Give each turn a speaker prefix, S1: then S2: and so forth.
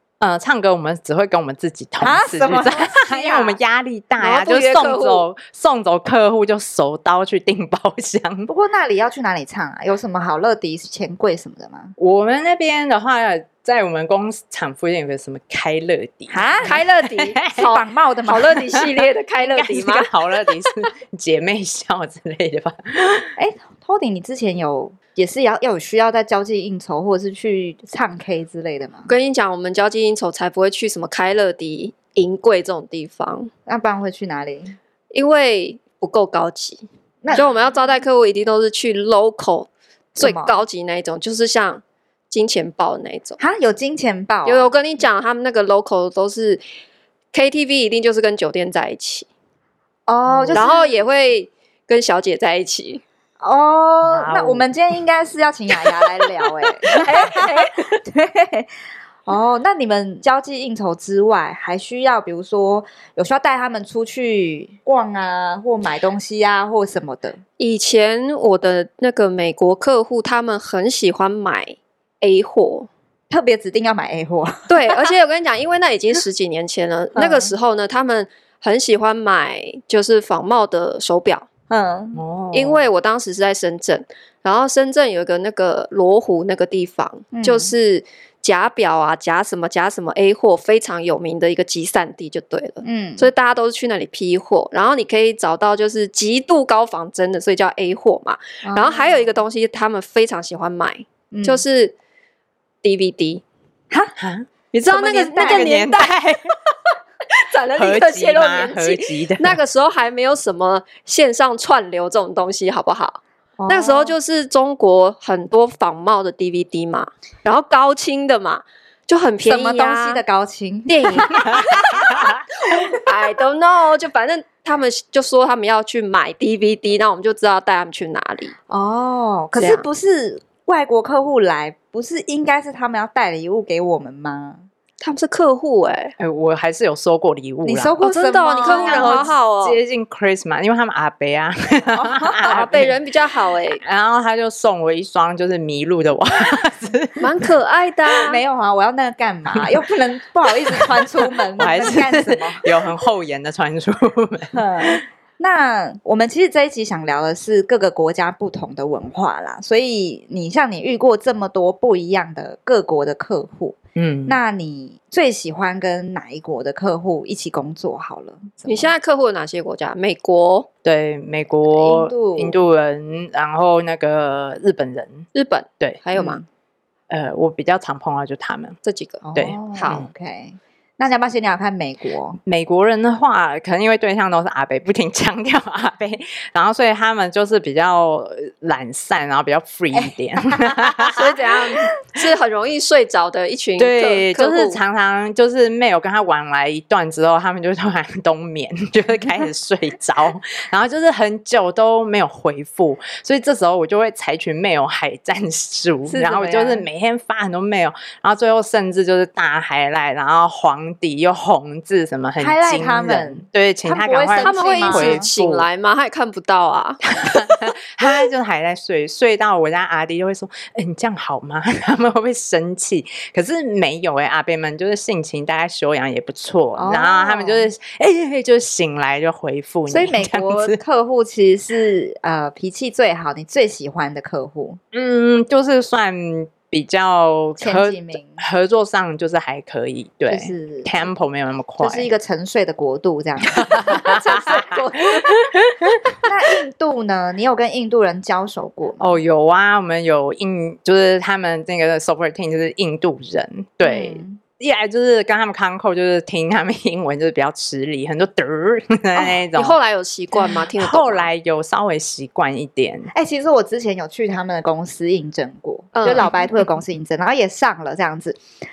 S1: 呃，唱歌我们只会跟我们自己同
S2: 啊
S1: 事
S2: 什么
S1: 去
S2: 东 西
S1: 唱，
S2: 啊
S1: 因为我们压力大
S3: 然
S1: 呀、
S3: 后不
S1: 就
S3: 约
S1: 送
S3: 客户
S1: 走送走客户就手刀去订包厢
S2: 不。过那里要去哪里唱啊？有什么好乐迪、钱柜什么的吗？
S1: 我们那边的话，在我们工厂附近有个什么开乐迪，
S2: 啊，
S3: 开乐 迪，
S2: 是
S3: 好
S2: 绑帽的吗
S3: 好？乐迪系列的开乐
S1: 应该
S3: 迪
S1: 是
S3: 吗？
S1: 跟好乐迪是姐妹笑之类的吧？
S2: 哎 t o d y 你之前有也是要要有需要在交际应酬或者是去唱 K 之类的吗
S3: 我？跟你讲，我们交际应酬才不会去什么开乐迪、银柜这种地方，
S2: 那不然会去哪里？
S3: 因为不够高级。
S2: 那
S3: 就我们要招待客户，一定都是去 local 最
S2: 什么
S3: 高级那一种，就是像金钱豹那一种。
S2: 哈，有金钱豹、啊
S3: 有有跟你讲，他们那个 local 都是 KTV，一定就是跟酒店在一起，
S2: 哦，就
S3: 嗯
S2: 是
S3: 然后也会跟小姐在一起。
S2: 哦，
S1: 哇
S2: 那
S1: 哦
S2: 我们今天应该是要请雅雅来聊哎、 对，哦，那你们交际应酬之外，还需要比如说有需要带他们出去逛啊，或买东西啊，或什么的
S3: 以前我的那个美国客户，他们很喜欢买 A 货，
S2: 特别指定要买 A 货，
S3: 对，而且我跟你讲，因为那已经十几年前了，那个时候呢，他们很喜欢买就是仿冒的手表，
S2: 嗯
S1: 哦
S3: 因为我当时是在深圳，然后深圳有一个那个罗湖那个地方，
S2: 嗯
S3: 就是假表啊、假什么假什么 A 货非常有名的一个集散地就对了。
S2: 嗯，
S3: 所以大家都是去那里批货，然后你可以找到就是极度高仿真的，所以叫 A 货嘛。然后还有一个东西，他们非常喜欢买，
S2: 哦嗯
S3: 就是 DVD。
S1: 哈
S3: 你知道那个
S2: 什么
S3: 那
S2: 年代
S3: 个年代，
S2: 转 了立
S1: 合
S2: 刻
S1: 集
S2: 泄露
S1: 吗？
S2: 年
S1: 合
S2: 纪，
S1: 集的
S3: 那个时候还没有什么线上串流这种东西，好不好？
S2: 哦
S3: 那个时候就是中国很多仿冒的 DVD 嘛，然后高清的嘛，就很便
S2: 什
S3: 宜、啊
S2: 么东西的？高清，
S3: 电影啊？I don't know，就反正他们就说他们要去买 DVD，那我们就知道带他们去哪里。
S2: 哦，可
S3: 这
S2: 是
S3: 样
S2: 不是外国客户来，不是应该是他们要带礼物给我们吗？
S3: 他们是客户哎、
S1: 哎，我还是有收过礼物啦，
S2: 你收过
S3: 哦，
S2: 什
S3: 真
S2: 么？
S3: 的、哦，你客户人好好哦，
S1: 接近 Christmas，因为他们阿伯啊，
S3: 啊，北人比较好哎、
S1: 然后他就送我一双就是麋鹿的袜 子，
S3: 蛮可爱的、 啊。
S2: 没有啊，我要那个干 嘛？又不能不好意思穿出门，
S1: 我还
S2: 能
S1: 是
S2: 干什么？
S1: 有很厚颜的穿出 门。
S2: 嗯那我们其实这一集想聊的是各个国家不同的文化啦，所以你像你遇过这么多不一样的各国的客户，
S1: 嗯，
S2: 那你最喜欢跟哪一国的客户一起工作？好了，怎么
S3: 你现在客户有哪些国家？美国、
S1: 对美国、
S2: 印度
S1: 人，然后那个日本人，
S3: 日本，
S1: 对，
S3: 还有吗？
S1: 呃，我比较常碰到就他们。
S3: 这几个。
S1: 对
S2: 哦
S3: 好
S2: ，OK。那你要不要先聊看美国？
S1: 美国人的话，可能因为对象都是阿北，不停强调阿北， 然后所以他们就是比较呃懒散，然后比较 free 一 点。
S3: 所以怎样是很容易睡着的一
S2: 哎
S3: 群客
S1: 对，
S3: 客
S1: 就
S3: 户
S1: 是常常就是 m a 有跟他往来一段之后，他们就突然 冬眠，就是开始睡 着，然后就是很久都没有回复，所以这时候我就会采取 m a 海战术，
S2: 是
S1: 然后我
S2: 怎么
S1: 就是
S2: 样
S1: 每天发很多 m a 然后最后甚至就是大海赖，然后黄底又红字什么很
S2: highlight
S1: 惊
S2: 他们
S1: 人，对，请
S2: 他们不
S1: 他赶
S2: 会
S1: 快
S2: 生
S3: 他们会
S2: 气吗
S3: 一起醒来吗？他也看不到 啊。
S1: 他就是还在睡，睡到我家阿弟就会说：“哎、你这样好吗？” 他们会不会生气？可是没有哎、阿伯们就是性情大家修养也不错，
S2: 哦
S1: 然后他们就是哎、欸就醒来就回复你，
S2: 所以美
S1: 这样
S2: 国
S1: 子
S2: 客户其实是呃脾气最好，你最喜欢的客户
S1: 嗯，就是算比较
S2: 前
S1: 合
S2: 几名，
S1: 合作上就是还可以，对、
S2: 就是
S1: tempo 没有那么快，
S2: 就是一个沉睡的国度这样。沉睡国度。那印度呢？你有跟印度人交手过吗？
S1: 哦，有啊，我们有印，就是他们那个 support team 就是印度人，对，
S2: 嗯
S1: 一来就是跟他们 c o n c o 就是听他们 英文就是比较吃力，很多嘚儿
S2: 哦
S1: 那
S3: 哦你
S1: 种。
S3: 后来有习惯吗？听得懂吗
S1: 后来有稍微习惯一点，
S2: 哎、其实我之前有去他们的公司应征过，
S3: 嗯
S2: 就老白兔的公司应征，然后也上了这样子。